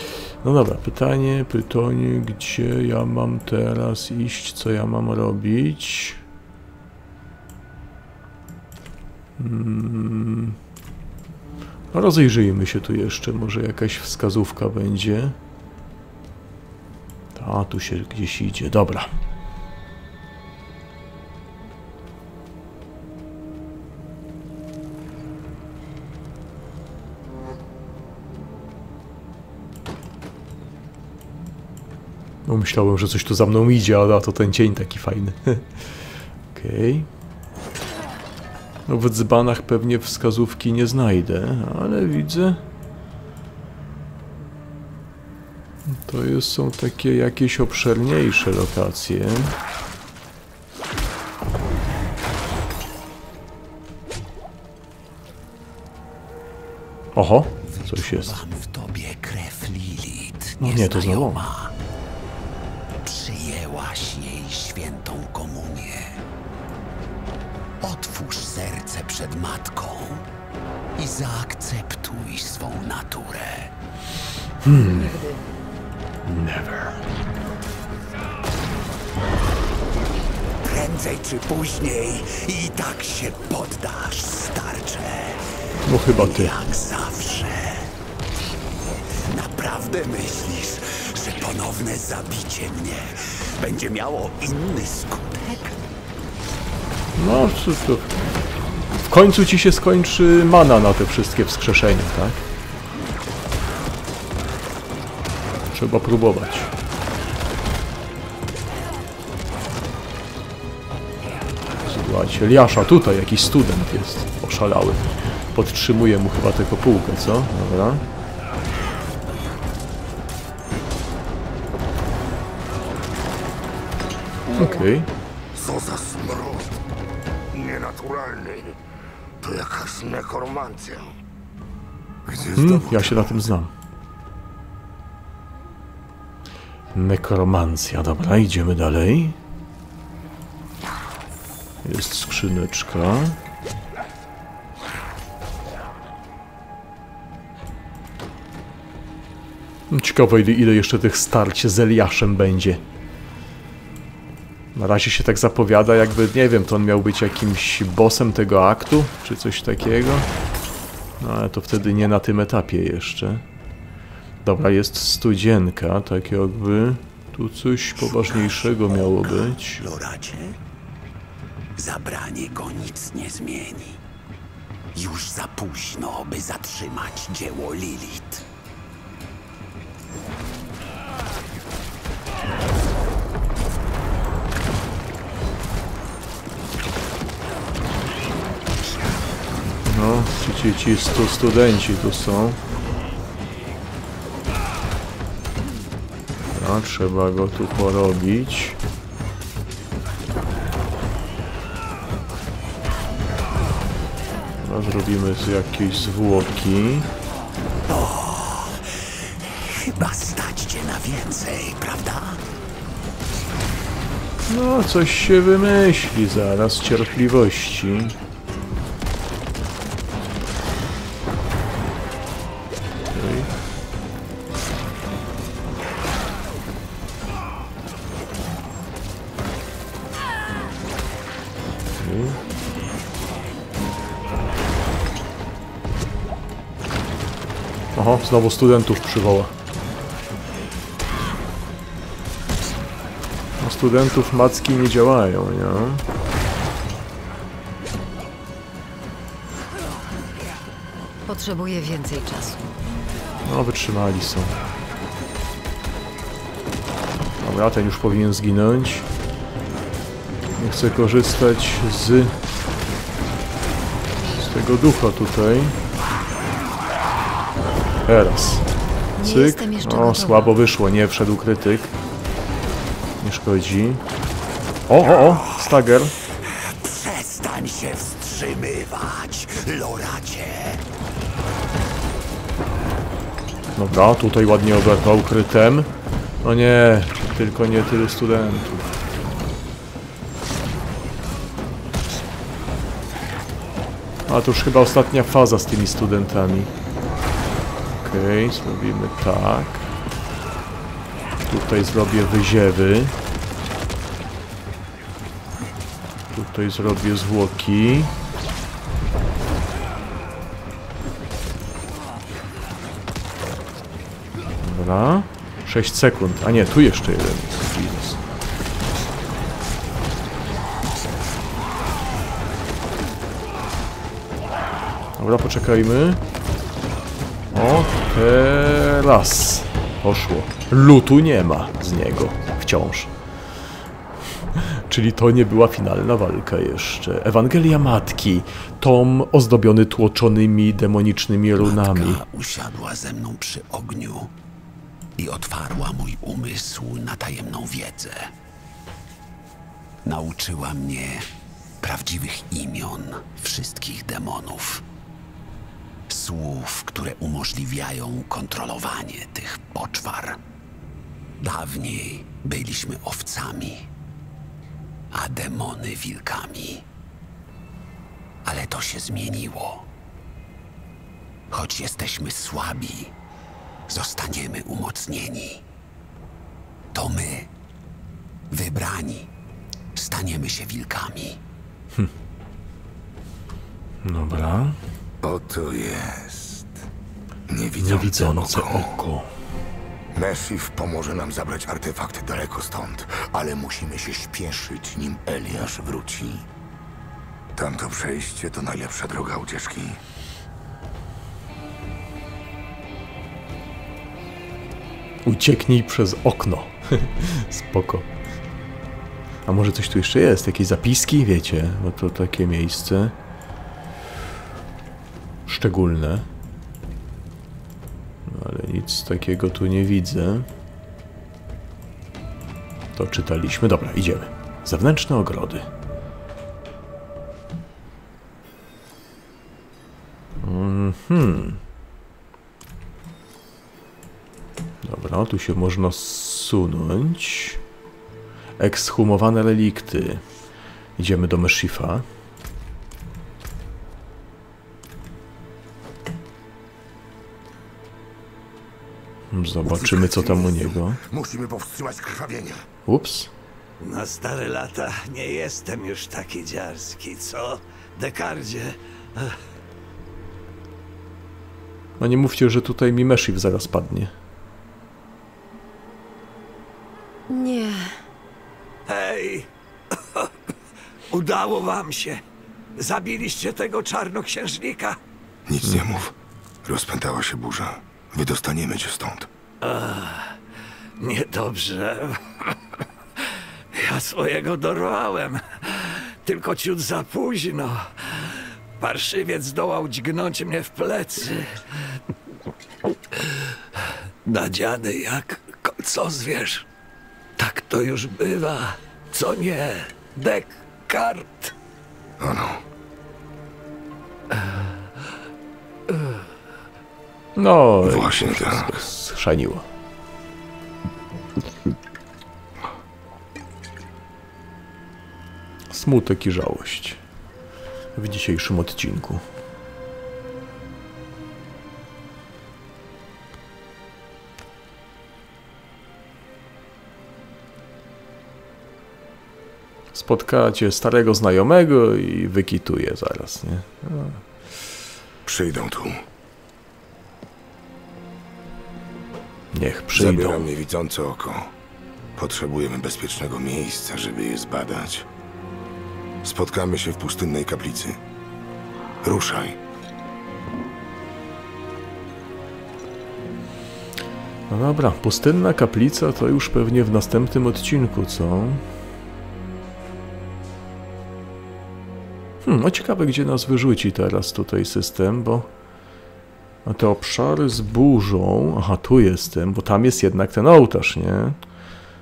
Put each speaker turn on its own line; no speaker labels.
No dobra, pytanie, pytanie, gdzie ja mam teraz iść, co ja mam robić? Hmm. No rozejrzyjmy się tu jeszcze, może jakaś wskazówka będzie. A tu się gdzieś idzie, dobra. No myślałem, że coś tu za mną idzie, ale a to ten cień taki fajny. Okej. No w dzbanach pewnie wskazówki nie znajdę, ale widzę... To jest, są takie jakieś obszerniejsze lokacje. Oho, coś jest.
W tobie krew Lilith,
No nie, to znowu.
Przed matką i zaakceptuj swą naturę.
Hmm. Never.
Prędzej czy później i tak się poddasz, starcze.
No chyba ty.
Jak zawsze. Naprawdę myślisz, że ponowne zabicie mnie będzie miało inny skutek?
No, co to... W końcu ci się skończy mana na te wszystkie wskrzeszenia, tak? Trzeba próbować. Słuchajcie, Eliasza, tutaj jakiś student jest oszalały. Podtrzymuje mu chyba tę kopułkę, co? Dobra. Okej.
Co Gdzie
Hmm, ja się na tym znam. Nekromancja, dobra, idziemy dalej. Jest skrzyneczka. Ciekawe ile, ile jeszcze tych starć z Eliaszem będzie. Na razie się tak zapowiada, jakby, nie wiem, to on miał być jakimś bossem tego aktu, czy coś takiego. No ale to wtedy nie na tym etapie jeszcze. Dobra, jest studzienka, tak jakby tu coś poważniejszego miało być.
Loracie? Zabranie go nic nie zmieni. Już za późno, by zatrzymać dzieło Lilith.
No, ci, ci, ci stu, studenci tu są. No, trzeba go tu porobić. No, zrobimy z jakieś zwłoki.
Chyba stać cię na więcej, prawda?
No, coś się wymyśli zaraz, cierpliwości. Oho, znowu studentów przywoła. No, studentów macki nie działają, nie?
Potrzebuję więcej czasu.
No, wytrzymali są. Dobra, ten już powinien zginąć. Nie chcę korzystać z... z tego ducha tutaj. Teraz. Cyk. O, słabo wyszło, nie wszedł krytyk. Nie szkodzi. O, o, o, stagger.
Przestań się wstrzymywać, Loracie.
Dobra, tutaj ładnie oberwał krytem. No nie, tylko nie tylu studentów. A to już chyba ostatnia faza z tymi studentami. Okej, zrobimy tak. Tutaj zrobię wyziewy. Tutaj zrobię zwłoki. Dobra. 6 sekund. A nie, tu jeszcze jeden. Dobra, poczekajmy. O, teraz poszło. Lutu nie ma z niego wciąż. Czyli to nie była finalna walka jeszcze. Ewangelia Matki. Tom ozdobiony tłoczonymi demonicznymi runami.
Matka usiadła ze mną przy ogniu i otwarła mój umysł na tajemną wiedzę. Nauczyła mnie prawdziwych imion wszystkich demonów. Słów, które umożliwiają kontrolowanie tych poczwar. Dawniej byliśmy owcami, a demony wilkami. Ale to się zmieniło. Choć jesteśmy słabi, zostaniemy umocnieni. To my, wybrani, staniemy się wilkami.
Dobra.
Oto jest. Niewidzące,
Niewidzące
oko.
oko.
Meshif pomoże nam zabrać artefakt daleko stąd, ale musimy się śpieszyć, nim Eliasz wróci. Tamto przejście to najlepsza droga ucieczki.
Ucieknij przez okno. Spoko. A może coś tu jeszcze jest? Jakieś zapiski? Wiecie, bo to takie miejsce szczególne. No, ale nic takiego tu nie widzę. To czytaliśmy. Dobra, idziemy. Zewnętrzne ogrody. Mhm. Dobra, tu się można zsunąć. Ekshumowane relikty. Idziemy do Meshifa. Zobaczymy, co tam u niego.
Musimy powstrzymać krwawienie.
Ups.
Na stare lata nie jestem już taki dziarski, co? Dekardzie.
No nie mówcie, że tutaj mi Meshiv zaraz padnie.
Nie.
Hej! Udało wam się. Zabiliście tego czarnoksiężnika.
Nic nie mów. Rozpętała się burza. Wydostaniemy cię stąd.
Ach, niedobrze. Ja swojego dorwałem. Tylko ciut za późno. Parszywiec zdołał dźgnąć mnie w plecy. Nadziany jak co zwierz. Tak to już bywa. Co nie? Descartes.
Ano.
No, i
Właśnie tak.
Schrzaniło. Smutek i żałość w dzisiejszym odcinku. Spotkacie starego znajomego i wykituje zaraz, nie? No.
Przyjdą tu.
Niech przyjdą.
Zabieram niewidzące oko. Potrzebujemy bezpiecznego miejsca, żeby je zbadać. Spotkamy się w pustynnej kaplicy. Ruszaj.
No dobra, pustynna kaplica to już pewnie w następnym odcinku, co? Hmm, no ciekawe, gdzie nas wyrzuci teraz tutaj system, bo te obszary z burzą, aha, tu jestem, bo tam jest jednak ten ołtarz, nie?